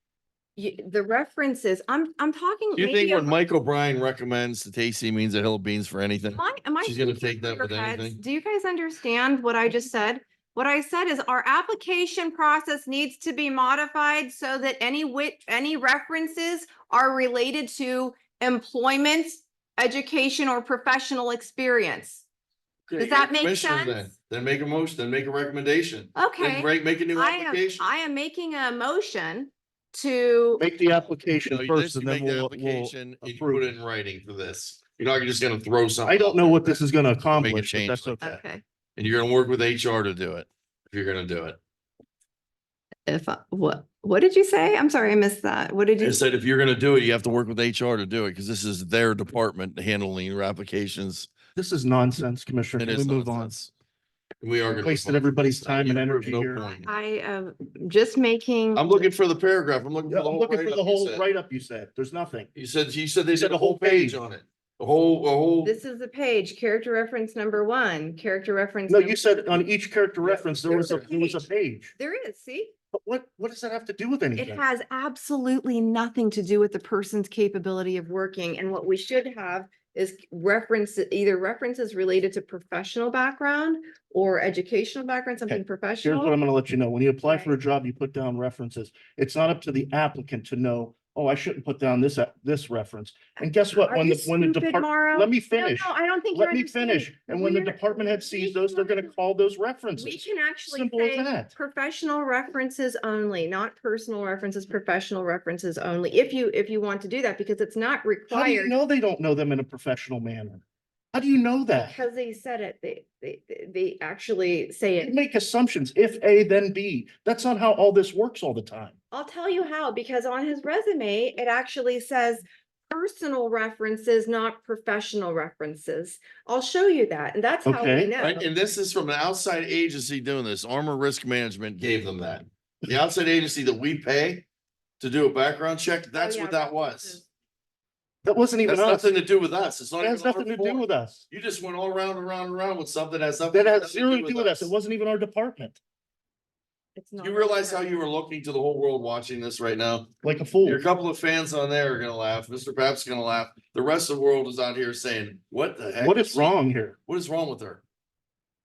You, the references, I'm, I'm talking. Do you think maybe when I'm- Mike O'Brien recommends that Tasty means a hill of beans for anything? Am I, am I? she's gonna speaking take that clear with cuts? anything? Do you guys understand what I just said? What I said is our application process needs to be modified so that any wit, any references are related to employment, education, or professional experience. Okay, Does that you're a make commissioner then. sense? Then make a motion, then make a recommendation. Okay. Then break, make a new I am, application. I am making a motion to, Make the No, application you just- first you and then make the we'll, we'll. application and you approve Put it it. in writing for this. You're not just gonna throw something. I don't out know there. what this is going to accomplish, but change that's like okay. okay, And you're gonna work with HR to do it, if you're gonna do it. if, I- what, what did you say? I'm sorry, I missed that. What did They you? said if you're gonna do it, you have to work with HR to do it, because this is their department handling your applications. This is nonsense, Commissioner. It Can we is move on? nonsense. We are. gonna Wasted move on. everybody's time and Yeah, there's energy no here. point. I am just making. I'm looking for the paragraph. I'm looking Yeah, for the I'm whole. looking for write-up the you whole said. write-up you said. There's nothing. You said, you said they You said did the a whole whole page page. on it. The whole, a whole. This is the page, character reference number one, character reference. No, number- you said on each character Yeah, reference, there there's was a, a there was a page. page. There is, see? But what, what does that have to do with It anything? has absolutely nothing to do with the person's capability of working. And what we should have is reference, either references related to professional background or educational background, something Here's what professional. I'm gonna let you know. When you apply for a Right. job, you put down references. It's not up to the applicant to know, oh, I shouldn't put down this, a- this reference. And guess what? Are When you the, when the stupid, department, Mauro? let me No, finish. No, I don't think. you're Let me understanding. finish. And when the We're- department head we sees those, they're gonna can- call those We references. can actually Simple as say that. professional references only, not personal references, professional references only, if you, if you want to do that, because it's not How do you required. know they don't know them in a professional manner? How do you know that? Because they said it, they, they, they- they actually say You it. Make assumptions. If A, then B. That's not how all this works all the time. I'll tell you how, because on his resume, it actually says personal references, not professional references. I'll show you that, and that's how we Okay. know. Right, and this is from an outside agency doing this. Armor Risk Management gave them that. The outside agency that we pay to do a background check, that's Oh, yeah, what that was. references. That wasn't even That's us. nothing It to do with us. It's not. has even our nothing to do fault. with us. You just went all around and round and round with something that has. nothing- That has nothing zero to do with us. It wasn't even our department, It's not You realize how required. you were looking to the whole world watching this right now? like a fool. Your couple of fans on there are gonna laugh. Mr. Pap's gonna laugh. The rest of the world is out here saying, what the heck? What is wrong here? What is wrong with her?